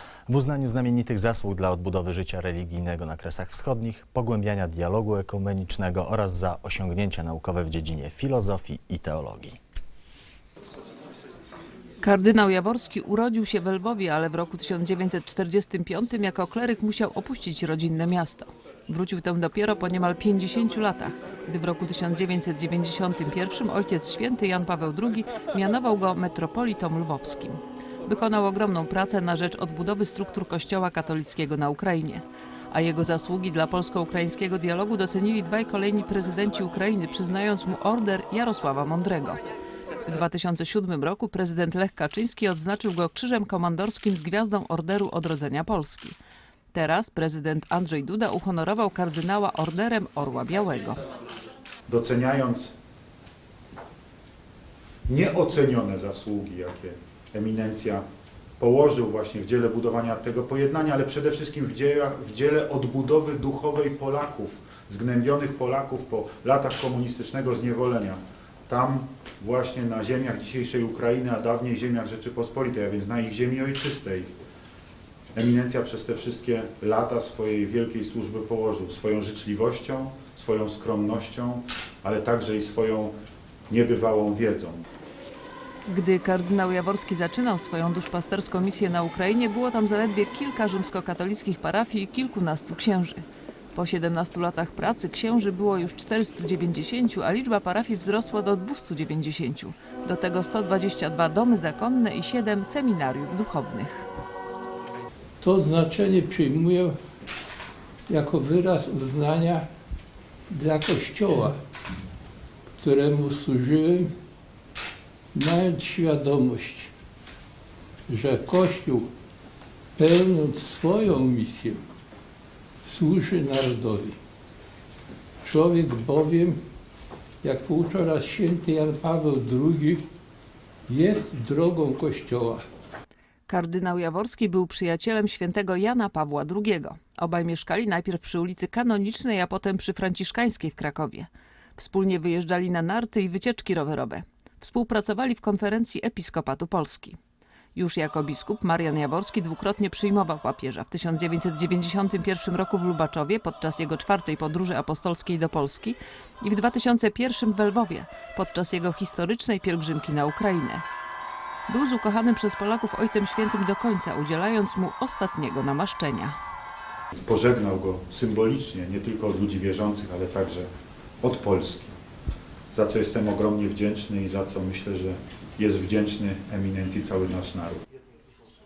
w uznaniu znamienitych zasług dla odbudowy życia religijnego na Kresach Wschodnich, pogłębiania dialogu ekumenicznego oraz za osiągnięcia naukowe w dziedzinie filozofii i teologii. Kardynał Jaworski urodził się w Lwowie, ale w roku 1945 jako kleryk musiał opuścić rodzinne miasto. Wrócił tam dopiero po niemal 50 latach, gdy w roku 1991 ojciec święty Jan Paweł II mianował go metropolitą lwowskim. Wykonał ogromną pracę na rzecz odbudowy struktur kościoła katolickiego na Ukrainie. A jego zasługi dla polsko-ukraińskiego dialogu docenili dwaj kolejni prezydenci Ukrainy, przyznając mu order Jarosława Mądrego. W 2007 roku prezydent Lech Kaczyński odznaczył go krzyżem komandorskim z gwiazdą Orderu Odrodzenia Polski. Teraz prezydent Andrzej Duda uhonorował kardynała orderem Orła Białego. doceniając nieocenione zasługi, jakie eminencja położył właśnie w dziele budowania tego pojednania, ale przede wszystkim w, dziejach, w dziele odbudowy duchowej Polaków, zgnębionych Polaków po latach komunistycznego zniewolenia. Tam właśnie na ziemiach dzisiejszej Ukrainy, a dawniej ziemiach Rzeczypospolitej, a więc na ich ziemi ojczystej, Eminencja przez te wszystkie lata swojej wielkiej służby położył swoją życzliwością, swoją skromnością, ale także i swoją niebywałą wiedzą. Gdy kardynał Jaworski zaczynał swoją duszpasterską misję na Ukrainie, było tam zaledwie kilka rzymskokatolickich parafii i kilkunastu księży. Po 17 latach pracy księży było już 490, a liczba parafii wzrosła do 290. Do tego 122 domy zakonne i 7 seminariów duchownych. To znaczenie przyjmuję jako wyraz uznania dla Kościoła, któremu służyłem, mając świadomość, że Kościół, pełniąc swoją misję, służy narodowi. Człowiek bowiem, jak poucza raz święty Jan Paweł II, jest drogą Kościoła. Kardynał Jaworski był przyjacielem świętego Jana Pawła II. Obaj mieszkali najpierw przy ulicy Kanonicznej, a potem przy Franciszkańskiej w Krakowie. Wspólnie wyjeżdżali na narty i wycieczki rowerowe. Współpracowali w konferencji Episkopatu Polski. Już jako biskup Marian Jaworski dwukrotnie przyjmował papieża. W 1991 roku w Lubaczowie podczas jego czwartej podróży apostolskiej do Polski i w 2001 w Lwowie podczas jego historycznej pielgrzymki na Ukrainę. Był z ukochanym przez Polaków Ojcem Świętym do końca, udzielając mu ostatniego namaszczenia. Pożegnał go symbolicznie, nie tylko od ludzi wierzących, ale także od Polski. Za co jestem ogromnie wdzięczny i za co myślę, że jest wdzięczny eminencji cały nasz naród.